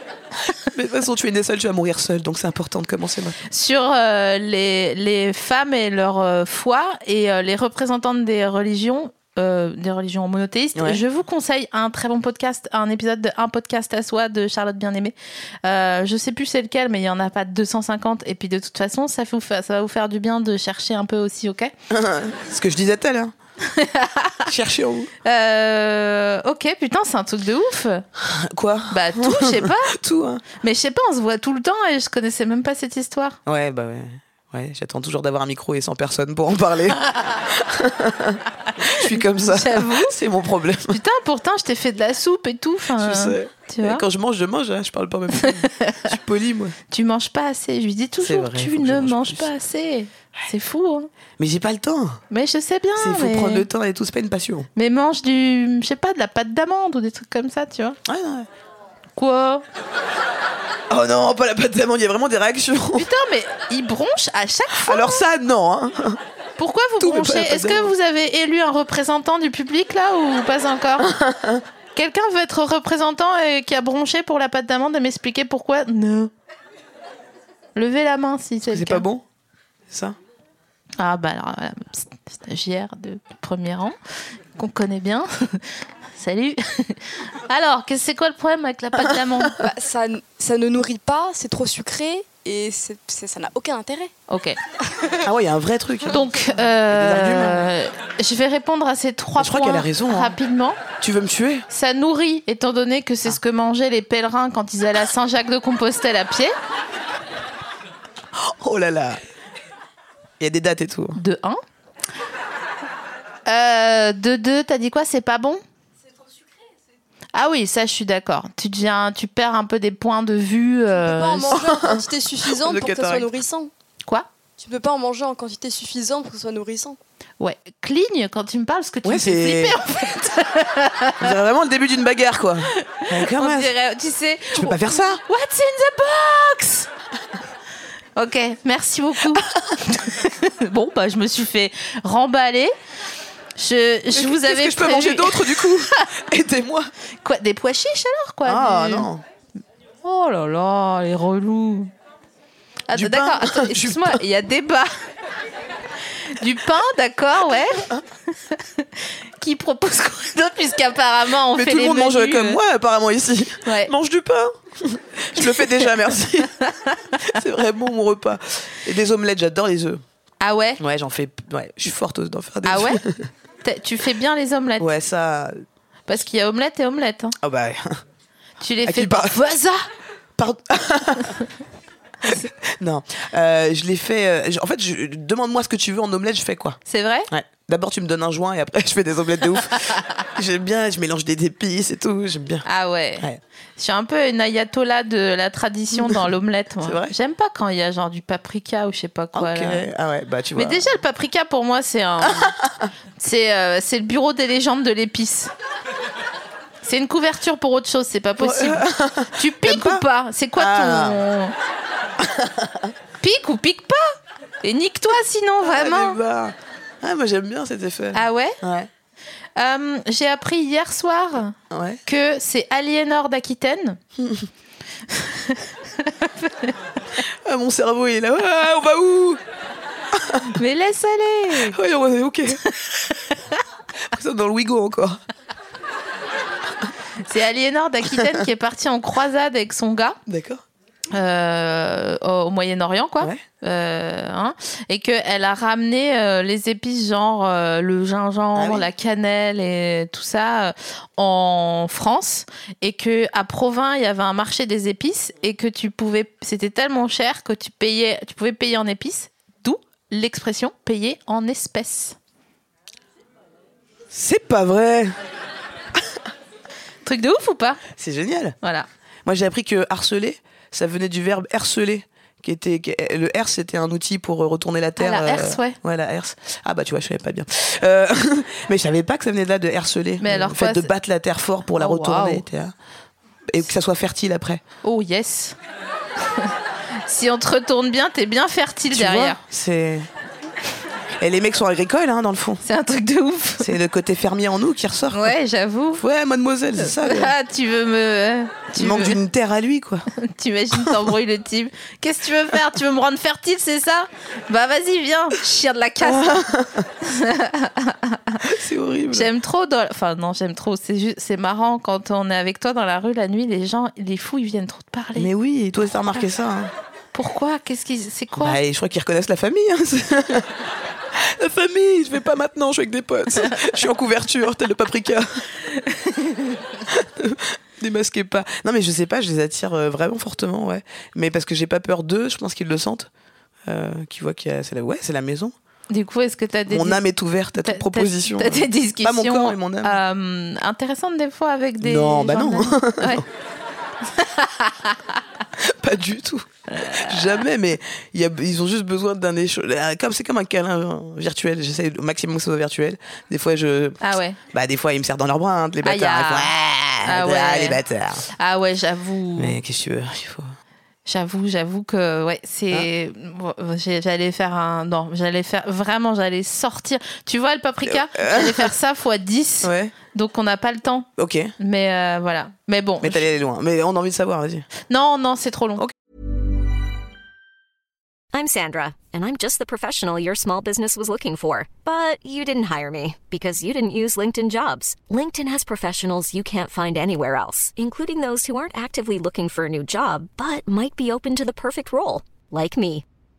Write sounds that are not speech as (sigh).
Mais de toute façon, tu es né seul, tu vas mourir seul. Donc c'est important de commencer maintenant. sur euh, les, les femmes et leur euh, foi et euh, les représentantes des religions. euh, des religions monothéistes. Ouais. Je vous conseille un très bon podcast, un épisode de Un podcast à soi de Charlotte Bien-Aimée. Euh, je sais plus c'est lequel, mais il y en a pas 250. Et puis de toute façon, ça, vous fa- ça va vous faire du bien de chercher un peu aussi, ok Ce que je disais tout à (laughs) l'heure. Cherchez en vous. Euh, Ok, putain, c'est un truc de ouf. Quoi (laughs) Bah tout, je sais pas. Tout, hein. Mais je sais pas, on se voit tout le temps et je connaissais même pas cette histoire. Ouais, bah ouais. Ouais, j'attends toujours d'avoir un micro et 100 personnes pour en (laughs) parler. je suis comme ça. J'avoue. C'est mon problème. Putain, pourtant, je t'ai fait de la soupe et tout. enfin, Je sais. Tu vois Quand je mange, je mange. hein. Je parle pas (laughs) même. plus. je suis poli, moi. Tu manges pas assez. Je lui dis toujours, C'est vrai, faut tu que je ne mange manges plus. pas assez. C'est fou, hein. Mais j'ai pas le temps. Mais je sais bien. Il faut mais... prendre le temps et tout, c'est pas une passion. mais mange du, je sais pas, de la pâte d'amande ou des trucs comme ça, tu vois. Ouais, ouais. Quoi Oh non, pas la pâte d'amande, il y a vraiment des réactions. Oh. Putain, mais il bronche à chaque fois. Alors ça, non. hein. Pourquoi vous Tout, mais pas bronchez la pâte Est-ce que d'amande. vous avez élu un représentant du public là ou (laughs) pas encore Quelqu'un veut être représentant et qui a bronché pour la pâte d'amande et m'expliquer pourquoi Non. Levez la main si c'est le C'est cas. pas bon Ça euh, Ah bah alors, voilà, st- stagiaire de premier rang, qu'on connaît bien. (laughs) Salut. (laughs) Alors, que- c'est quoi le problème avec la pâte (laughs) d'amande Bah, ça, ça ne nourrit pas, c'est trop sucré et c'est- c'est- ça n'a aucun intérêt. Ok. Ah ouais, il y a un vrai truc. Donc, arguments. euh, je vais répondre à ces trois Je points crois qu'elle a raison, hein. rapidement. Tu veux me tuer Ça nourrit, étant donné que Ah. c'est ce que mangeaient les pèlerins quand ils allaient à Saint-Jacques-de-Compostelle à pied. Oh là là. Il y a des dates et tout. De 1. de 2, t'as dit quoi C'est pas bon ah oui, ça je suis d'accord. Tu deviens, tu perds un peu des points de vue. Tu peux euh, pas en manger en quantité suffisante Le pour que ça soit cataracte. nourrissant. Quoi Tu peux pas en manger en quantité suffisante pour que ça soit nourrissant. Ouais, cligne quand tu me parles, parce que tu Ouais, me fais c'est- flipper en fait. C'est vraiment le début d'une bagarre, quoi. Ouais, quand On même. dirait, tu sais. Tu peux pas faire ça. What's in the box Ok, merci beaucoup. (laughs) bon, bah, je me suis fait remballer. Je, je vous Qu'est-ce avais que je peux prévu- manger d'autre du (laughs) coup Aidez-moi. Quoi, des pois chiches alors quoi Ah du- non. Oh là là, les relous. Ah, Du d'accord, pain. attends, (laughs) Du excuse-moi, il y a débat. Du pain, d'accord, (laughs) ouais. Qui propose quoi d'autre puisqu'apparemment on Mais fait tout le les monde mange menus, comme euh, moi apparemment ici. Ouais. Mange du pain. Je le fais (laughs) déjà, merci. C'est vraiment mon repas. Et des omelettes, j'adore les œufs. (laughs) Ah ouais Ouais, j'en fais. Ouais, je suis forte d'en faire des. Ah ouais œufs. T'as- Tu fais bien les omelettes Ouais, ça. Parce qu'il y a omelette et omelette. hein. Ah bah. (laughs) Tu les À fais qui parle- parfois ça (laughs) Pardon. non, Euh, je l'ai fait. euh, je- en fait, je- demande-moi ce que tu veux en omelette, je fais quoi C'est vrai Ouais. D'abord, tu me donnes un joint et après, (laughs) je fais des omelettes de ouf. j'aime bien, je mélange des épices et tout, j'aime bien. Ah ouais. Ouais. Je suis un peu une ayatollah de la tradition (laughs) dans l'omelette. moi. C'est vrai J'aime pas quand il y a genre du paprika ou je sais pas quoi. Ok. là. Ah ouais, bah tu vois. Mais déjà, le paprika pour moi, (laughs) c'est un. c'est euh, c'est le bureau des légendes de l'épice. C'est une couverture pour autre chose, c'est (laughs) pas possible. tu piques T'aimes ou pas C'est quoi Ah. ton. (laughs) pique ou pique pas Et nique-toi sinon, Ah, vraiment. mais bah. Ah, moi j'aime bien cet effet. Ah ouais Ouais. Euh, J'ai appris hier soir Ouais. que c'est Aliénor d'Aquitaine. Ah, mon cerveau il est là. Ah, on va où Mais laisse aller Oui, on va (laughs) ok. Putain, dans le Wigo encore. C'est Aliénor d'Aquitaine qui est partie en croisade avec son gars D'accord. euh, au au Moyen-Orient, quoi. Ouais. Euh, hein, et qu'elle a ramené euh, les épices genre euh, le gingembre, Ah oui. la cannelle et tout ça euh, en France et que à Provins il y avait un marché des épices et que tu pouvais c'était tellement cher que tu payais tu pouvais payer en épices d'où l'expression payer en espèces C'est pas vrai. truc de ouf ou pas C'est génial. voilà Moi, j'ai appris que harceler, ça venait du verbe herceler. Qui était, qui- le herse, c'était un outil pour euh, retourner la terre. Ah, la euh, herse, ouais. Ouais, la herse. Ah, bah, tu vois, je savais pas bien. Euh, (laughs) mais je savais pas que ça venait de là de herceler. Mais alors Le fait quoi, de c'est- battre la terre fort pour la Oh, retourner. waouh. tu vois. Et que ça soit fertile après. oh yes (laughs) si on te retourne bien t'es bien fertile Tu vois, derrière C'est. Et les mecs sont agricoles, hein, dans le fond. c'est un truc de ouf C'est le côté fermier en nous qui ressort. ouais j'avoue Ouais, mademoiselle, c'est ça. le- (laughs) Ah, tu veux me. euh, Tu Il manque veux- d'une terre à lui, quoi. (laughs) (laughs) T'imagines, t'embrouilles le type. Qu'est-ce que tu veux faire Tu veux me rendre fertile, c'est ça Bah vas-y, viens, chien de la casse. Ah. C'est horrible. J'aime trop. dans- Enfin, non, j'aime trop. C'est juste, c'est marrant quand on est avec toi dans la rue la nuit, les gens, les fous, ils viennent trop te parler. Mais oui, toi, t'as remarqué ça. hein. Pourquoi Qu'est-ce qui. C'est quoi Bah, et je crois qu'ils reconnaissent la famille. hein. (laughs) C'est- la famille, je vais pas maintenant, je suis avec des potes. (laughs) Je suis en couverture, tel le paprika. (laughs) Démasquez pas. Non, mais je sais pas, je les attire euh, vraiment fortement, ouais. Mais parce que j'ai pas peur d'eux, je pense qu'ils le sentent. Euh, qui voient que c'est la... Ouais, c'est la maison. Du coup, est-ce que t'as des. Mon dis- âme est ouverte à t'as- toute proposition. T'as des discussions. Pas mon corps, mais mon âme. euh, intéressantes des fois avec des. Non, bah non. (laughs) journalistes. Ouais. Pas du tout. Jamais, mais il y a- ils ont juste besoin d'un échange. Ah, comme- C'est comme un câlin euh, virtuel. J'essaie au maximum que ce soit virtuel. Des fois, je. Ah ouais. Bah, des fois, ils me serrent dans leurs bras, hein, les Ah, bâtards. y a- Ils font, Ah, Ah ouais. ah, les bâtards. Ah ouais, j'avoue. Mais qu'est-ce que tu veux il faut... J'avoue, j'avoue que ouais, c'est Ah. bon, euh, j'ai- j'allais faire un non, j'allais faire vraiment j'allais sortir. Tu vois le paprika J'allais (laughs) faire ça fois 10. Euh, Ouais. Donc on n'a pas le temps, Ok. mais euh, voilà. Mais bon. Mais t'allais aller loin. Mais on a envie de savoir, vas-y. Non, non, c'est trop long. I'm Sandra, and I'm just the professional your small business was looking for. But you didn't hire me because you didn't use LinkedIn jobs. LinkedIn has professionals you can't find anywhere else, including those who aren't actively looking for a new job but might be open to the perfect role, like me.